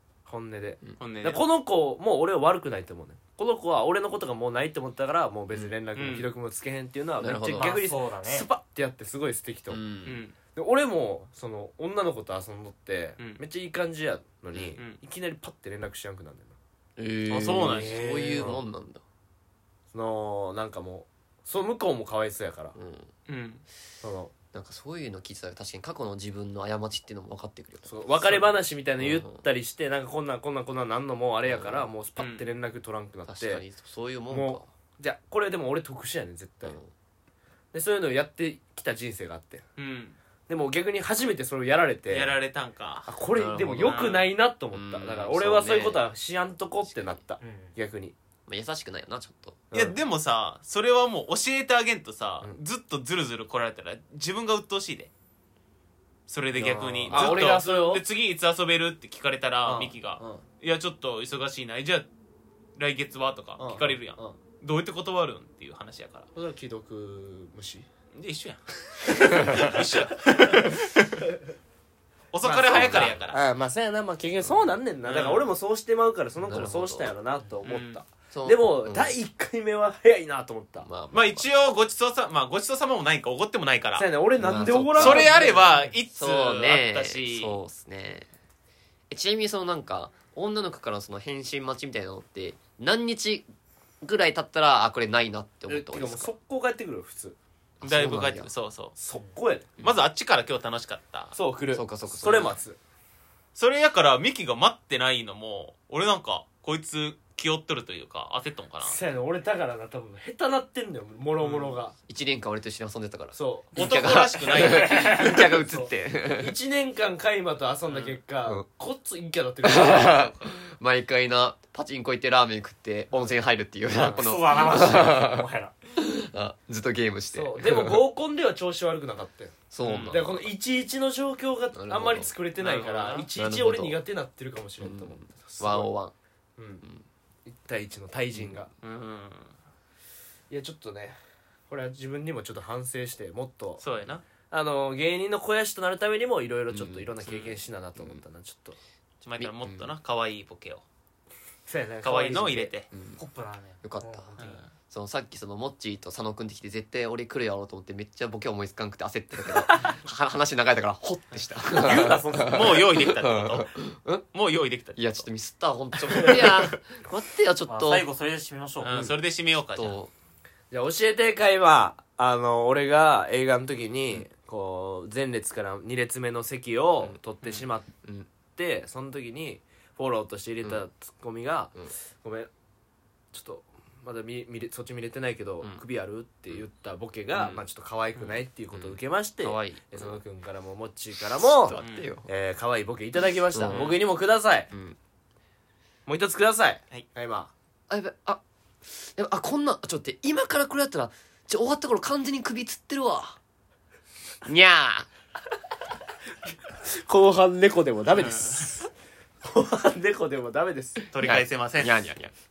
本音で本音だでからこの子もう俺は悪くないと思うねこの子は俺のことがもうないと思ったからもう別に連絡うもん既読もつけへんっていうのはうんめっちゃあまあ逆にそうだねスパッてやってすごい素敵とう思うんうんんで俺もその女の子と遊んどってうんめっちゃいい感じやのにうんいきなりパッて連絡しやんくなんだよなえーあそうなんやそういうもんなんだそのなんかもうその向こうもかわいそうやからうんうんそのなんかそういうの聞いてたら確かに過去の自分の過ちっていうのも分かってくるよそう別れ話みたいなの言ったりしてなんかこんなんこんなんこんなんなんのもあれやからもうスパッて連絡取らんくなっ確かてにそういうもんかもじゃあこれでも俺特殊やね絶対でそういうのをやってきた人生があってうんでも逆に初めてそれをやられてやられたんかあこれなるほでどもな良くないなと思ったうんだから俺はそそううねいうことはしやんとこってなったあうん逆にまあ、優しくないよなちょっといやうんでもさそれはもう教えてあげんとさうずっとズルズル来られたら自分が鬱陶しいでそれで逆にあずっと俺がそれをで次いつ遊べるって聞かれたらうんミキがうん「いやちょっと忙しいなじゃあ来月は?」とかうん聞かれるやんうんどうやって断るんっていう話やからそれは既読無視で一緒やん 一緒やん遅かれ早かれやからあまあそうやなまあ結局そうなんねんなうんだから俺もそうしてまうからその子もそうしたんやろなと思なるっほどたそうでもうん第1回目は早いなと思ったまあ、まあまあ一応ごちそうさまあごちそうさまもないかおごってもないからそうやねん俺なんでおごらんそれあればいつあそうねったしそうっすねえちなみにそのなんか女の子からのその返信待ちみたいなのって何日ぐらい経ったらあこれないなって思えってかた方もうがいいですか速攻帰ってくるよ普通だいぶ帰ってくるそそうそう速攻やねまずあっちから今日楽しかったそう来るそうかそうかそれ待つそれやからミキが待ってないのも俺なんかこいつ気負っとるというか焦っとんかなそうやね俺だからな多分下手なってんだよもろもろが、一年間俺と一緒に遊んでたから。そう陰キャ男らしくないよ ね陰キャが映って。 1年間カイマと遊んだ結果、うんこっつ陰キャだってる から毎回な、パチンコ行ってラーメン食って温泉入るっていうな、こクソの、だなマジで お前らあずっとゲームして。そうでも合コンでは調子悪くなかったよ そうなだんだからこの11の状況ほがどあんまり作れてないかなるらほど11俺苦手になってるかもしれんと思ってワンオワン。うん1対1の対人がうんいやちょっとねこれは自分にもちょっと反省してもっとそうやなあの芸人の肥やしとなるためにもいろいろちょっといろんな経験しななと思ったなちょっとちまいたらもっとな可愛いボケをそうやね可愛いのを入れてポップなのよよかったうんそのさっきそのモッチーと佐野くんできて絶対俺来るやろうと思ってめっちゃボケ思いつかんくて焦ってたけどは話長いだからホッてした言うなそんなもう用意できたってこともう用意できたってこといやちょっとミスったわほんとちょっと待ってや待ってよちょまっあと最後それで締めましょううんそれで締めようかじゃあとじゃあ教えてか今あの俺が映画の時にこう前列から2列目の席を取ってしまってその時にフォローとして入れたツッコミがうん「ごめんちょっとまだ見見れそっち見れてないけどうん首ある?」って言ったボケがうんまあちょっと可愛くないっていうことを受けまして可愛いいえち佐ょ野っ君からもモッチーからとも待ってよえー可愛いボケいただきましたうん僕にもくださいうんもう一つくださいはい今あやべあやべあこんなちょっと待って今からこれやったらちょ終わった頃完全に首つってるわにゃ後半猫でもダメです後半猫でもダメです取り返せませーんにゃーにゃーにゃ